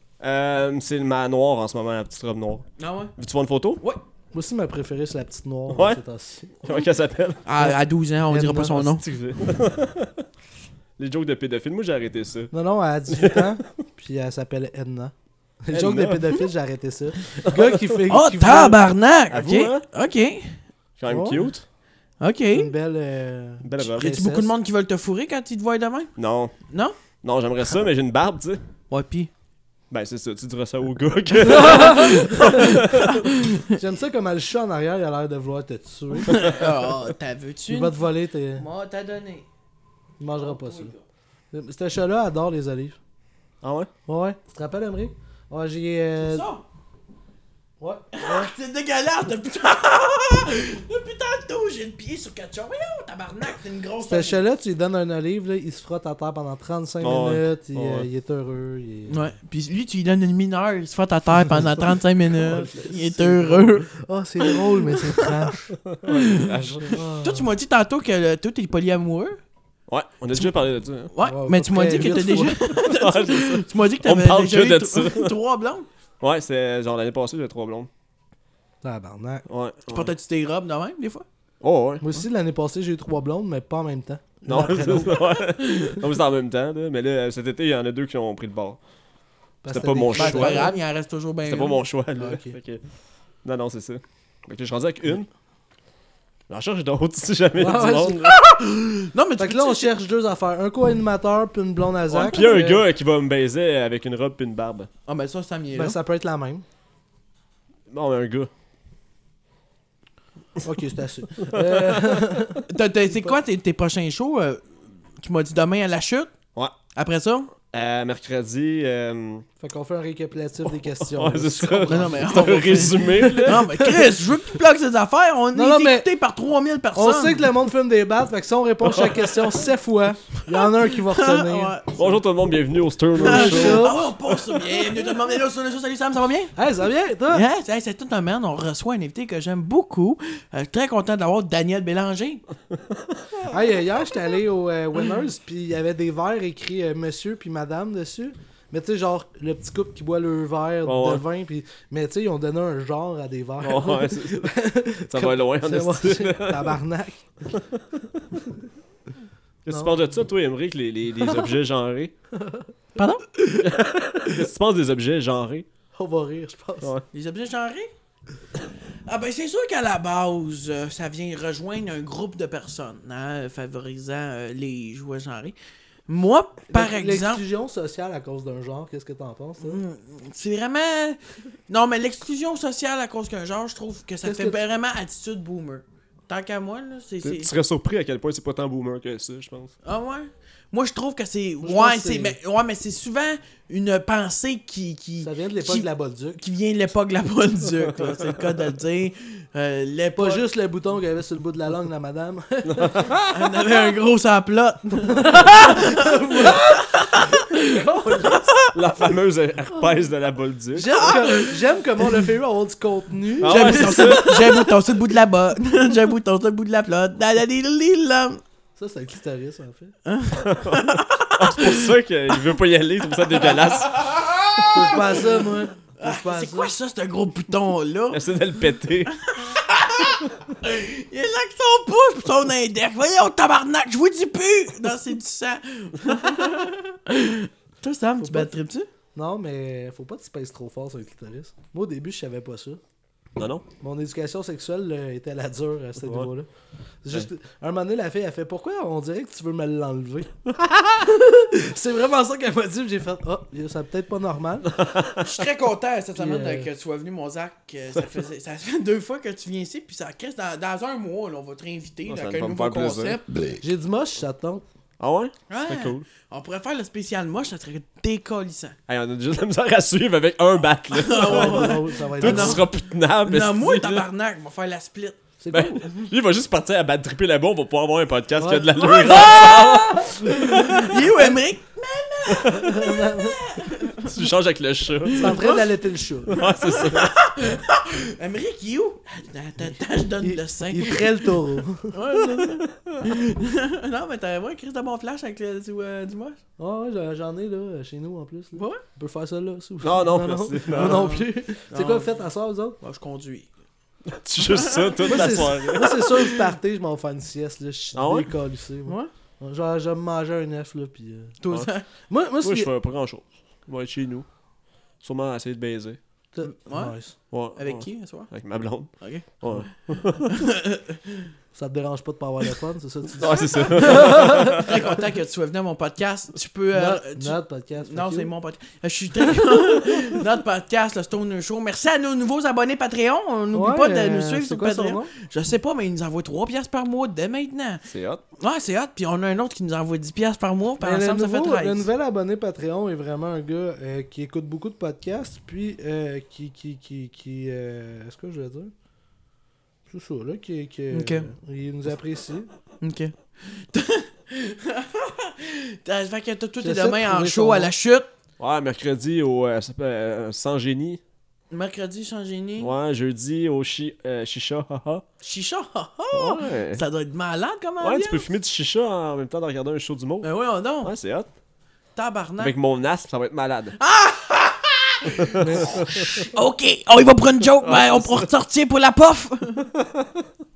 Euh, c'est ma noire en ce moment, la petite robe noire. Ah ouais. Veux-tu voir une photo Moi aussi, ma préférée, c'est la petite noire. Ouais. hein, ces temps-ci. Comment qu'elle s'appelle Ah, À, à 12 ans, on dira pas son nom. Excusez. Les jokes de pédophiles, moi j'ai arrêté ça. Non, non, elle a 18 ans, puis elle s'appelle Edna. Le joke des Edna. pédophiles, j'ai arrêté ça. Le gars qui fait. Oh, qui voulait tabarnak! Avoue, hein? Ok. Ok. C'est quand même Ouais. cute. Ok. Une belle. euh, Une Belle robe. Ré- Y'a-tu beaucoup de monde qui veulent te fourrer quand ils te voient demain? Non. Non? Non, j'aimerais ça, mais j'ai une barbe, tu sais. Ouais, pis. Ben c'est ça, tu diras ça au gars que. J'aime ça comme le chat en arrière, il a l'air de vouloir te tuer. Oh, t'as vu-tu? Il va te voler, t'es- Moi, t'as donné. il mangera pas ça. Ce chat-là adore les olives. Ah ouais? Ouais, ouais. Tu te rappelles, Emery? Ouais, j'ai. euh, Ça! Ouais. C'est dégueulasse! T'as putain. T'as putain de tout! J'ai le pied sur quelque chose. Voyons, tabarnak, t'es une grosse. Ce chat-là, tu lui donnes un olive, là, il se frotte à terre pendant Ouais. 35 minutes, il, Ouais. euh, il est heureux. il est- Ouais, pis lui, tu lui donnes une mineure, il se frotte à terre pendant 35 minutes. Il est heureux. Ah, c'est drôle, mais c'est trash. Toi, tu m'as dit tantôt que le, toi, t'es polyamoureux. Ouais, on a déjà parlé de ça. hein. Ouais, Ouais, mais à tu peu m'as près dit que t'as huit déjà. Ouais, c'est ça. Tu m'as dit que On t'avais parle déjà que eu de tro- trois blondes. Ouais, c'est genre l'année passée, j'avais trois blondes. Ah, Tabarnak. Ouais. Tu ouais. portais-tu tes robes de même, des fois? Oh ouais. Moi aussi, l'année passée, j'ai eu trois blondes, mais pas en même temps. Non, c'est ça, ouais. Non, mais c'est en même temps, là. Mais là, cet été, il y en a deux qui ont pris le bord. Parce C'était que pas des mon Ben, craques. c'est choix. pas grave, il en reste toujours bien. C'était pas une. mon choix, là. Ah, ok. Fait que- Non, non, c'est ça. Fait que je suis rendu avec une. J'en cherche d'autres si jamais il y a Ouais, du ouais, monde. Non, mais tu Fait que peux là, on cherche deux affaires. Un co-animateur, puis une blonde à Zach. Puis il y a un Euh, gars qui va me baiser avec une robe puis une barbe. Ah, ben ça, ça m'y est. Ben, là. ça peut être la même. Non, mais un gars. Ok, c'est assez. Euh, T'as- t'as- C'est quoi tes, tes prochains shows? euh, tu m'as dit demain à la chute? Ouais. Après ça? Euh, mercredi, euh, Fait qu'on fait un récapitulatif des questions. Ouais, là. c'est ça. Non, non, mais C'est un on va- résumé, là. Non, mais Chris, je veux que tu plugues ces affaires. On Non, non, est mais- écouté par 3000 personnes. on sait que le monde fume des battes, fait que si on répond à chaque question 7 fois, il y en a un qui va Ah, retenir. ouais. Bonjour tout le monde, bienvenue au Ah, Sturmer Ouais. Show. show. ah ouais, on passe bien. Nous demander là sur le show. Salut Sam, ça va bien? Hey, ça vient, toi? Yes, hey, Hein? c'est tout un man. On reçoit un invité que j'aime beaucoup. Euh, très content d'avoir Daniel Bélanger. Hey, euh, hier, j'étais allé au euh, Winners, puis il y avait des verres écrits euh, monsieur puis madame dessus. Mais tu sais, genre, le petit couple qui boit le verre Oh, de ouais. vin, puis. Mais tu sais, ils ont donné un genre à des verres. Oh, ouais, c'est- ça va loin, en C'est moi, esti. Tabarnak. Qu'est-ce que tu Non. penses de ça, toi, Émeric, les, les, les objets genrés? Pardon? Qu'est-ce que tu penses des objets genrés? On va rire, je pense. Ouais. Les objets genrés? Ah ben c'est sûr qu'à la base, euh, ça vient rejoindre un groupe de personnes, hein, favorisant euh, les jouets genrés. Moi, par L'ex- exemple, L'exclusion sociale à cause d'un genre, qu'est-ce que t'en penses? toi? Mm. c'est vraiment... Non, mais l'exclusion sociale à cause qu'un genre, je trouve que ça Qu'est-ce fait que tu- vraiment attitude boomer. Tant qu'à moi, là, c'est... Tu tu c'est- serais surpris à quel point c'est pas tant boomer que ça, je pense. Ah ouais? Moi, je trouve que c'est... je pense Ouais, que c'est... c'est- Mais... ouais, mais c'est souvent une pensée qui... qui... Ça vient de l'époque qui- de la Bolduc. qui vient de l'époque de la bonne duc, là, c'est le cas de le dire. Euh, Pas l'époque... juste le bouton qu'il y avait sur le bout de la langue, la madame. On avait un gros samplot. La fameuse herpès de la Bolduc. J'aime que- J'aime comment le fait eu avoir du contenu. Ah J'ai un ouais, c'est ça. bouton- J'ai un bouton sur le bout de la bas. J'ai un bouton sur le bout de la plotte. Da, da, di, li, li, la. Ça, c'est un clitoris, en fait. C'est pour ça qu'il veut pas y aller, il trouve ça dégueulasse. Touche pas à ça, moi. Touche pas à C'est ça. quoi ça, ce gros bouton-là? Il essaie de le péter. Il est là avec son pouce pis son index. Voyons, tabarnak, je vous dis plus! Non, c'est du sang. Toi, Sam, tu pas- battrips-tu? Non, mais faut pas que tu pèses trop fort sur un clitoris. Moi, au début, je savais pas ça. Non, non. Mon éducation sexuelle là, était la dure à ce Ouais. niveau-là. C'est Juste, un moment donné, la fille, elle fait Pourquoi on dirait que tu veux me l'enlever C'est vraiment ça qu'elle m'a dit. puis J'ai fait Ah, ça peut-être pas normal. Je suis très content cette semaine euh, que tu sois venu, mon Zach. que Ça, faisait- ça fait deux fois que tu viens ici, puis ça crée dans, dans un mois, là, on va te réinviter Ah, ça avec va un me nouveau faire plaisir. concept. J'ai dit Moche, ça te tente. Ah ouais? Ouais. C'est cool. On pourrait faire le spécial moche, ça serait décollissant. Hey, on a juste la misère à suivre avec un bat, là. Ça va être drôle, ça va être Toi, tu drôle. seras plus tenable. Non, esti, moi, là. tabarnak, on va faire la split. C'est Ben, cool. lui, il va juste partir à battre triper là-bas, on va pouvoir avoir un podcast qui a de la You, Emmerich? Tu changes avec le chat. T'es en train d'allaiter le chat. Ouais, c'est ça. Emmerich, you? Attends, attends, attends, je donne le sein. Il ferait le taureau. non, mais t'avais vraiment un Chris de bon flash avec le, du, euh, du moche? Ouais, ouais, j'en- j'en ai là, chez nous en plus. là. Ouais? On peut faire ça là, ça aussi. Non, non, merci. Moi non plus. C'est Non. quoi, vous faites en soir, vous autres Moi, je conduis. Tu juste ça toute la c'est- soirée. Moi, c'est sûr, vous partez, je m'en fais une sieste, là. Je suis Ah ouais? décalissé, moi. Ouais? Genre, je vais me manger un œuf, là, pis. euh, Toi, Ouais. ça? Moi, moi, Moi, je c'est. fais pas grand-chose. Je vais être chez nous. Sûrement essayer de baiser. Ouais. Nice. Ouais, Avec ouais. qui, ce soir? Avec ma blonde. Ok. Ouais, Ça te dérange pas de pas avoir le fun, c'est ça que Euh, tu dis? Ouais, c'est ça. Très content que tu sois venu à mon podcast. Tu peux... euh, Notre- tu- Notre podcast. Non, fuck c'est you. mon podcast. Je suis très. Notre podcast, le Stoner Show. Merci à nos nouveaux abonnés Patreon. On N'oublie Ouais, pas de nous euh, suivre c'est sur quoi son Patreon. nom? Je sais pas, mais ils nous envoient 3 piastres par mois dès maintenant. C'est hot. Ouais, c'est hot. Puis on a un autre qui nous envoie 10 piastres par mois. Par Mais ensemble, le, nouveau- ça fait le 13. nouvel abonné Patreon est vraiment un gars euh, qui écoute beaucoup de podcasts, puis euh, qui. qui, qui, qui euh, Est-ce que je veux dire C'est ça, là, qui. qui Ok. euh, il nous apprécie. Ok. T'as- fait que toi, toi, t'es J'essaie de demain en trouver show son à la chute. Ouais, mercredi au euh, ça s'appelle, euh, Sans Génie. Mercredi, sans génie. Ouais, jeudi au chi euh, Chicha. haha. Chicha, ha, ha. Ouais. Oh! Ça doit être malade comme Ouais, ambiance. tu peux fumer du chicha en même temps de regarder un show d'humour. Ben oui, on donc. Ouais, c'est hot. Tabarnak. Avec mon asp, ça va être malade. Ah! Ok, on y va pour une joke, ben on pourra ressortir pour la pof!